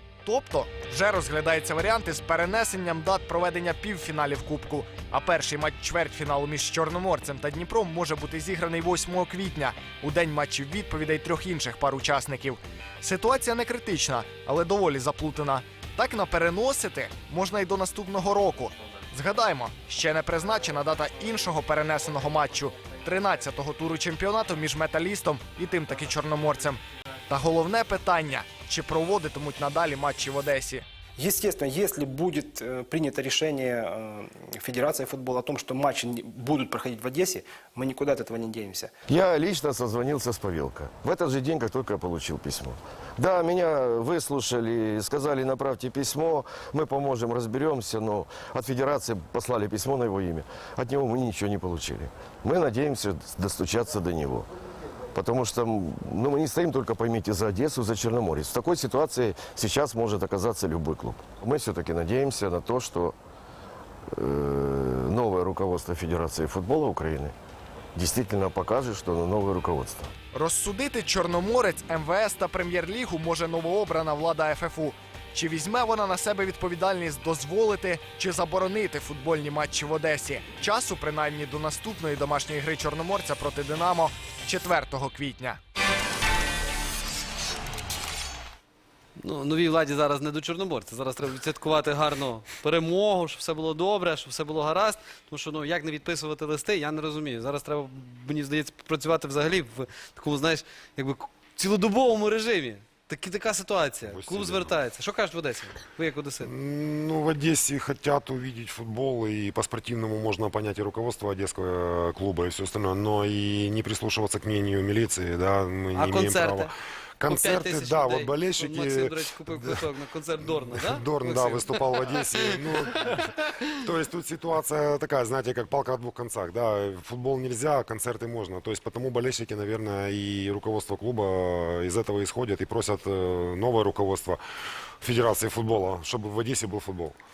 Тобто вже розглядаються варіанти з перенесенням дат проведення півфіналів Кубку. А перший матч чвертьфіналу між Чорноморцем та Дніпром може бути зіграний 8 квітня, у день матчів відповідей трьох інших пар учасників. Ситуація не критична, але доволі заплутана. Так на переносити можна й до наступного року. Згадаймо, ще не призначена дата іншого перенесеного матчу 13-го туру чемпіонату між металістом і тим таки чорноморцем. Та головне питання: чи проводитимуть надалі матчі в Одесі? Естественно, если будет э, принято решение э, Федерации футбола о том, что матчи будут проходить в Одессе, мы никуда от этого не денемся. Я лично созвонился с Павелко. В этот же день, как только я получил письмо. Да, меня выслушали, сказали, направьте письмо, мы поможем, разберемся, но от Федерации послали письмо на его имя. От него мы ничего не получили. Мы надеемся достучаться до него. Потому что ну, мы не стоим только, поймите, за Одессу, за Черноморье. В такой ситуации сейчас может оказаться любой клуб. Мы все-таки надеемся на то, что э, новое руководство Федерации футбола Украины – действительно покаже, що на нове руководство. Розсудити Чорноморець, МВС та прем'єр-лігу може новообрана влада ФФУ. Чи візьме вона на себе відповідальність дозволити чи заборонити футбольні матчі в Одесі? Часу, принаймні, до наступної домашньої гри Чорноморця проти Динамо 4 квітня. Ну, новій владі зараз не до Чорноморця. Зараз треба відсвяткувати гарну перемогу, щоб все було добре, щоб все було гаразд. Тому що ну як не відписувати листи, я не розумію. Зараз треба, мені здається, працювати взагалі в такому, знаєш, якби цілодобовому режимі. Такі така ситуація. Клуб звертається. Що кажуть в Одесі? Ви як Одесит? Ну, в Одессе хотят увидеть футбол, и по-спортивному можно понять и руководство одесского клуба, и все остальное, но и не прислушиваться к мнению милиции, да, мы А не имеем концерти? права концерты, да, людей. вот болельщики... Вот Максим Андреевич купил квиток на концерт Дорна, да? Дорн, Максим? да, выступал в Одессе. Ну, то есть тут ситуация такая, знаете, как палка о двух концах, да, футбол нельзя, концерты можно, то есть потому болельщики, наверное, и руководство клуба э, из этого исходят и просят э, новое руководство Федерации футбола, чтобы в Одессе был футбол.